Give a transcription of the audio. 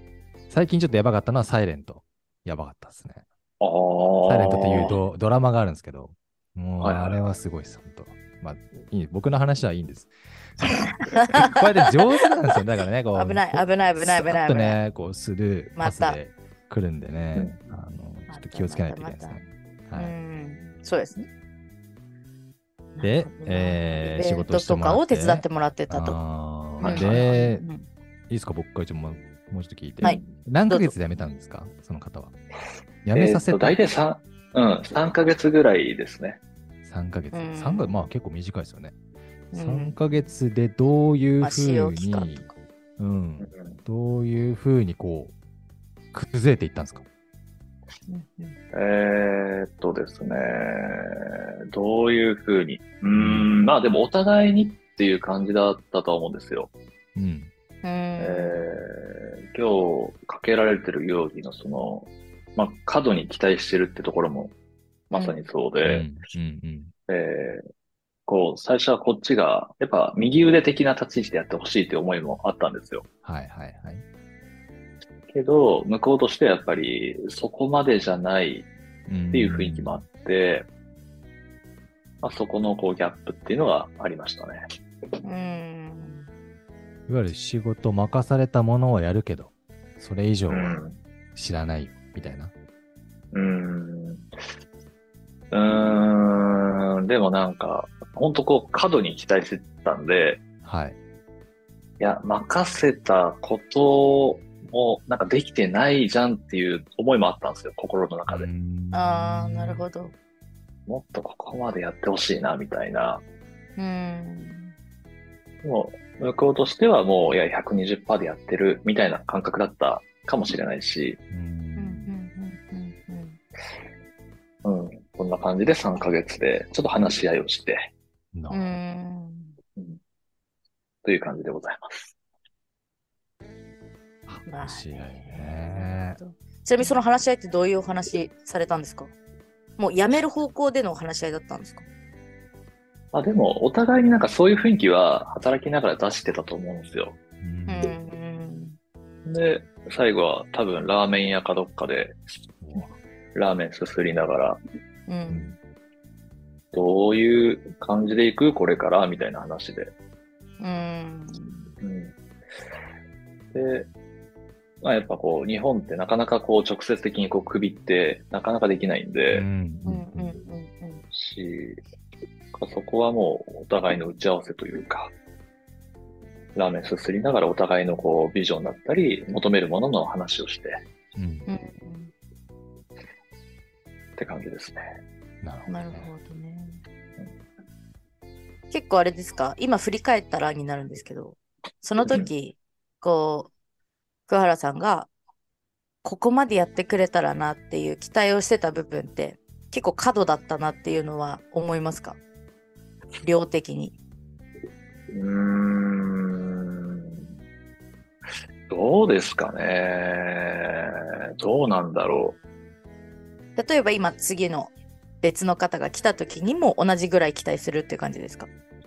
最近ちょっとやばかったのは、サイレント。やばかったですね。ああ。サイレントっていうドドラマがあるんですけど、もうはいはいあれはすごいです、本当。まあ、いい僕の話はいいんです。こうやって上手なんですよ。だからね、こう。危ない、危ない、危ない、危さなっい。と危ないね、こうスルー、パまスたで来るんでね、あの、ちょっと気をつけないといけないですね。うはい。ん。そうですね。なんでかえーイ仕ベン事トしてともらってかを手伝ってもらってたと。あはーいで、ういんいですか、僕からちょっともうもうちょっと聞いて。はい何ヶ月で辞めたんですか、その方は。辞えめさせーたと大体3、うん、三ヶ月ぐらいですね。 3ヶ月。うん3ヶ月、まあ結構短いですよね。うん3ヶ月でどういうまあ、ふ使用う期間にと、か。うん、どういうふうにこう、崩れていったんですかうんうんえー、っとですね、どういうふうに。うーん、まあでもお互いにっていう感じだったとは思うんですよ。うん。えー今日かけられてる容疑のその、まあ、過度に期待してるってところもまさにそううで、ん。うん。えーこう、最初はこっちが、やっぱ右腕的な立ち位置でやってほしいっていう思いもあったんですよ。はいはいはい。けど、向こうとしてはやっぱりそこまでじゃないっっていう雰囲気もあって、まあ、そこのこうギャップっていうのがありましたね。うんいわゆる仕事任されたものはやるけど、それ以上は知らないよ、みたいな。うん。うーん。でもなんか、ほんとこう過度に期待してたんで、はい。いや、任せたこともなんかできてないじゃんっていう思いもあったんですよ、心の中で。ああ、なるど。ほど。もっとここまでやってほしいな、みたいな。うん。もう、向こうとしてはもう、いや、120%でやってる、みたいな感覚だったかもしれないし、ううんうんんうんうんうんうん。こんな感じで3ヶ月で、ちょっと話し合いをして、なうるんという感じでございます。まあほど。話し合いねね。ちなみにその話し合いってどういうお話されたんですかもうやめる方向でのお話し合いだったんですかまあでも、お互いになんかそういう雰囲気は働きながら出してたと思うんですよ。うんうんうんで、最後は多分ラーメン屋かどっかでうわラーメンすすりながら、ううんんどういう感じで行くこれからみたいな話で。うんうん、で、まあやっぱこう、日本ってなかなかこう直接的にこう首ってなかなかできないんうで、んうんうううんんうんんし、そこはもうお互いの打ち合わせというか、ラーメンすすりながらお互いのこうビジョンだったり、求めるものの話をしてうんうんうんって感じですね。なるほどね。なるほどね結構あれですか今振り返ったらになるんですけどその時こう桑原さんがここまでやってくれたらなっていう期待をしてた部分って結構過度だったなっていうのは思いますか量的にうーんどうですかね。どうなんだろ例えば今次の別の方が来た時にも同じぐらい期待するっていう感じですかう。